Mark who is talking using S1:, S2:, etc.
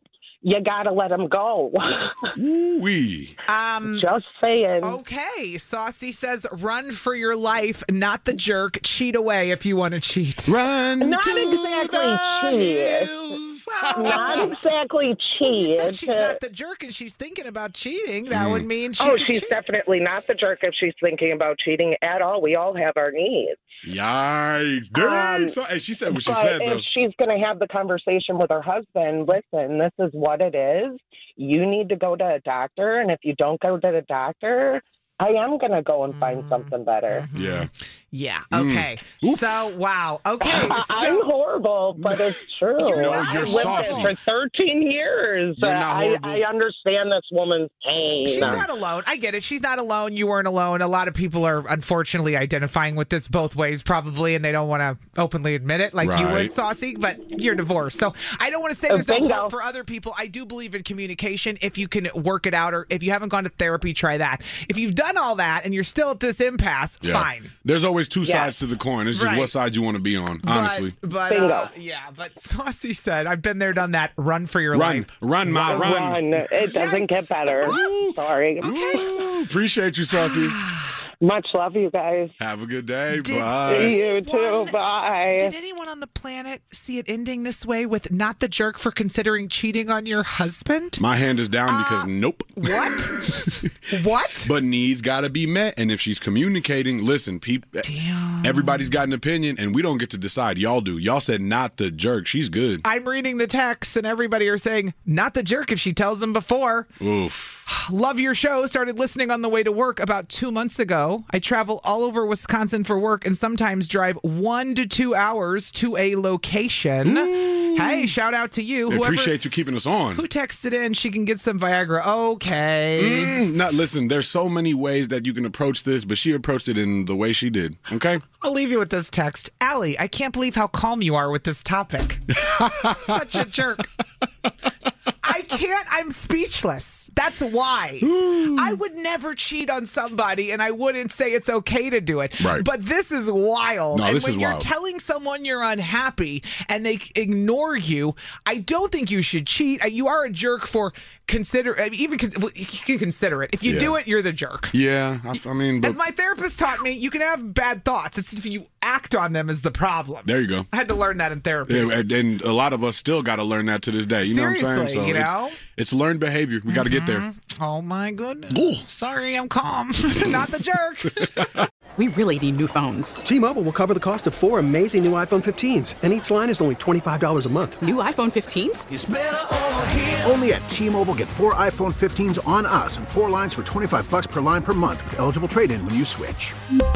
S1: you got to let him go.
S2: Wee.
S3: Um,
S1: Just saying.
S3: Okay, Saucy says, "Run for your life, not the jerk. Cheat away if you want to cheat.
S2: Run."
S1: Not exactly cheat. Not exactly
S3: You
S1: cheat.
S3: said she's not the jerk, and she's thinking about cheating. That
S2: Mm.
S3: would mean she
S1: oh,
S3: could
S1: she's
S3: cheat.
S1: definitely not the jerk if she's thinking about cheating at all. We all have our needs.
S2: Yikes. Dang.
S1: Um,
S2: so, hey, she said what she
S1: but
S2: said,
S1: if
S2: though.
S1: she's going to have the conversation with her husband, listen, this is what it is. You need to go to a doctor, and if you don't go to the doctor, I am going to go and find something better.
S2: Yeah.
S3: yeah.
S2: Mm.
S3: Okay.
S2: Oof.
S3: So wow. Okay.
S1: I'm
S3: So
S1: horrible, but it's true.
S2: No,
S1: I
S2: you're
S1: lived it
S2: saucy.
S1: for 13 years.
S2: You're not
S1: I,
S2: horrible.
S1: I understand this woman's pain.
S3: she's not alone. I get it. She's not alone. You weren't alone. A lot of people are unfortunately identifying with this both ways, probably, and they don't want to openly admit it, like you
S2: Right.
S3: would, Saucy. But you're divorced, so I don't want to say there's no
S1: Oh, Bingo.
S3: hope for other people. I do believe in communication. If you can work it out, or if you haven't gone to therapy, try that. If you've done all that and you're still at this impasse,
S2: Yeah.
S3: fine.
S2: There's always two
S1: Yeah.
S2: sides to the coin. It's just
S3: Right.
S2: what side you want to be on, honestly.
S3: But, but
S1: Bingo.
S3: uh, yeah, but Saucy said, I've been there, done that. Run for your
S2: Run,
S3: life.
S2: run, my
S1: Run.
S2: run.
S1: It doesn't get better. Sorry.
S2: Ooh, appreciate you, Saucy.
S1: Much love, you guys.
S2: Have a good day.
S3: Ah. Did-
S2: Bye.
S1: You too. Bye.
S3: Did anyone on the planet see it ending this way with not the jerk for considering cheating on your husband?
S2: My hand is down because nope.
S3: Ah. What? what?
S2: But needs got to be met. And if she's communicating, listen, peop-
S3: Damn.
S2: everybody's got an opinion, and we don't get to decide. Y'all do. Y'all said not the jerk. She's good.
S3: I'm reading the texts and everybody are saying, not the jerk if she tells him before.
S2: Oof.
S3: Love your show. Started listening on the way to work about two months ago. I travel all over Wisconsin for work and sometimes drive one to two hours to a location. Hey, shout out to you. Whoever-
S2: Appreciate you keeping us on.
S3: who texted in, she can get some Viagra. Okay.
S2: Mm, Not listen. There's so many ways that you can approach this, but she approached it in the way she did. Okay.
S3: I'll leave you with this text. Allie, I can't believe how calm you are with this topic. Such a jerk. I can't, I'm speechless. That's why. I would never cheat on somebody and I wouldn't say it's okay to do it.
S2: Right.
S3: But this is wild.
S2: No,
S3: and
S2: this
S3: when
S2: is
S3: you're
S2: wild.
S3: telling someone you're unhappy and they ignore you, I don't think you should cheat. You are a jerk for consider I mean, even con- well, you can consider it. If you
S2: Yeah.
S3: do it, you're the jerk.
S2: Yeah. I, f- I mean, but
S3: As my therapist taught me, you can have bad thoughts. It's if you act on them is the problem.
S2: there you go.
S3: I had to learn that in therapy.
S2: Yeah, And, and a lot of us still got to learn that to this day. You know what I'm
S3: Seriously,
S2: saying?
S3: you
S2: it's,
S3: know?
S2: it's learned behavior. We got to get there.
S3: Oh my goodness.
S2: Ooh.
S3: Sorry, I'm calm. Not the jerk.
S4: We really need new phones.
S5: T-Mobile will cover the cost of four amazing new iPhone 15s, and each line is only $25 a month.
S4: New iPhone 15s?
S6: Only at T-Mobile, get four iPhone 15s on us and four lines for 25 bucks per line per month with eligible trade-in when you switch.